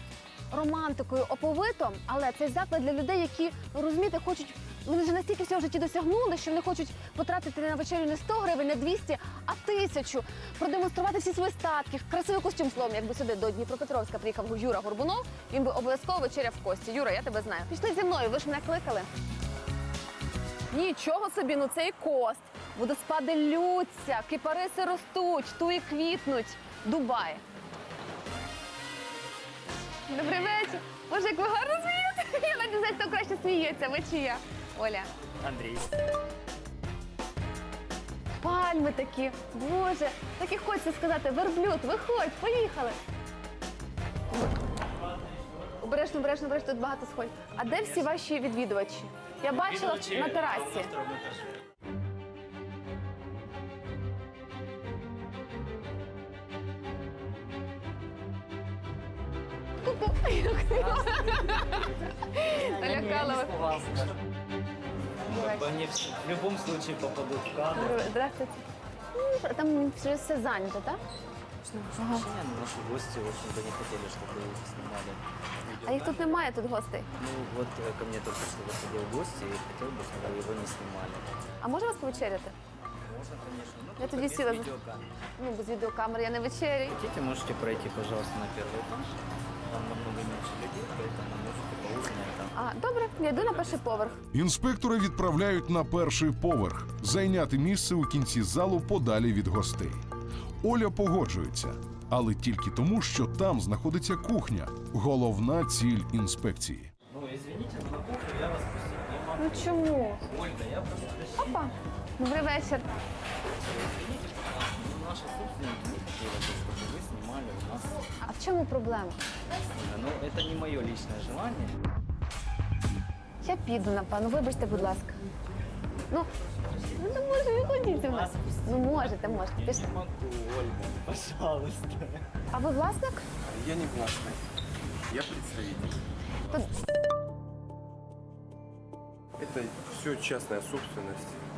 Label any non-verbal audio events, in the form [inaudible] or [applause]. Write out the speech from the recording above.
романтикою оповито, але цей заклад для людей, які ну, розумієте, хочуть. Вони вже настільки всього в житті досягнули, що вони хочуть потратити на вечерю не 100 гривень, не 200, а тисячу, продемонструвати всі свої статки, красивий костюм словом. Якби сюди до Дніпропетровська приїхав Юра Горбунов, він би обов'язково вечеряв в кості. Юра, я тебе знаю. Пішли зі мною, ви ж мене кликали. Нічого собі, ну цей кост. Водоспади лються, кипариси ростуть, туї квітнуть. Дубай. Добрий вечір. Боже, як ви гарно смієте. [laughs] Я навіть не знаю, хто краще сміється, ви чи я. Оля. Андрій. Пальми такі. Боже, так і хочеться сказати, верблюд, виходь, поїхали. Обережно, обережно, обережно, тут багато сходів. А де всі ваші відвідувачі? Я бачила на терасі. Налякала вас. Они в любом случае попадут в кадр. Здравствуйте. Там все, все занято, так? Вообще, Наши гости, в общем-то, не хотели, чтобы их снимали. А їх тут немає, тут гостей. Ну вот ко мне только что заходил гость и хотел бы, чтобы его не снимали. А можна вас повечеряти? Можно, конечно. Ну, Я тоді без сіла. Ну, без відеокамери я не вечерю. Хотите, можете пройти, пожалуйста, на первый этаж. А, добре, я йду на перший поверх. Інспектори відправляють на перший поверх зайняти місце у кінці залу подалі від гостей. Оля погоджується, але тільки тому, що там знаходиться кухня, головна ціль інспекції. Ну, извините, на кухню я вас могу. Ну чому? Ольга, я просто. Опа. Добрий вечір. Ну, наши собственники не хотели Чому проблема? Е, ну, это не моє личное желание. Я піду на пану, вибачте, будь ласка. Ну, ну, ну може виходіть у нас. Ну можете, можете. Я не могу, Ольга, пожалуйста. А ви власник? Я не власник. Я представитель. Тут Это все частная собственность.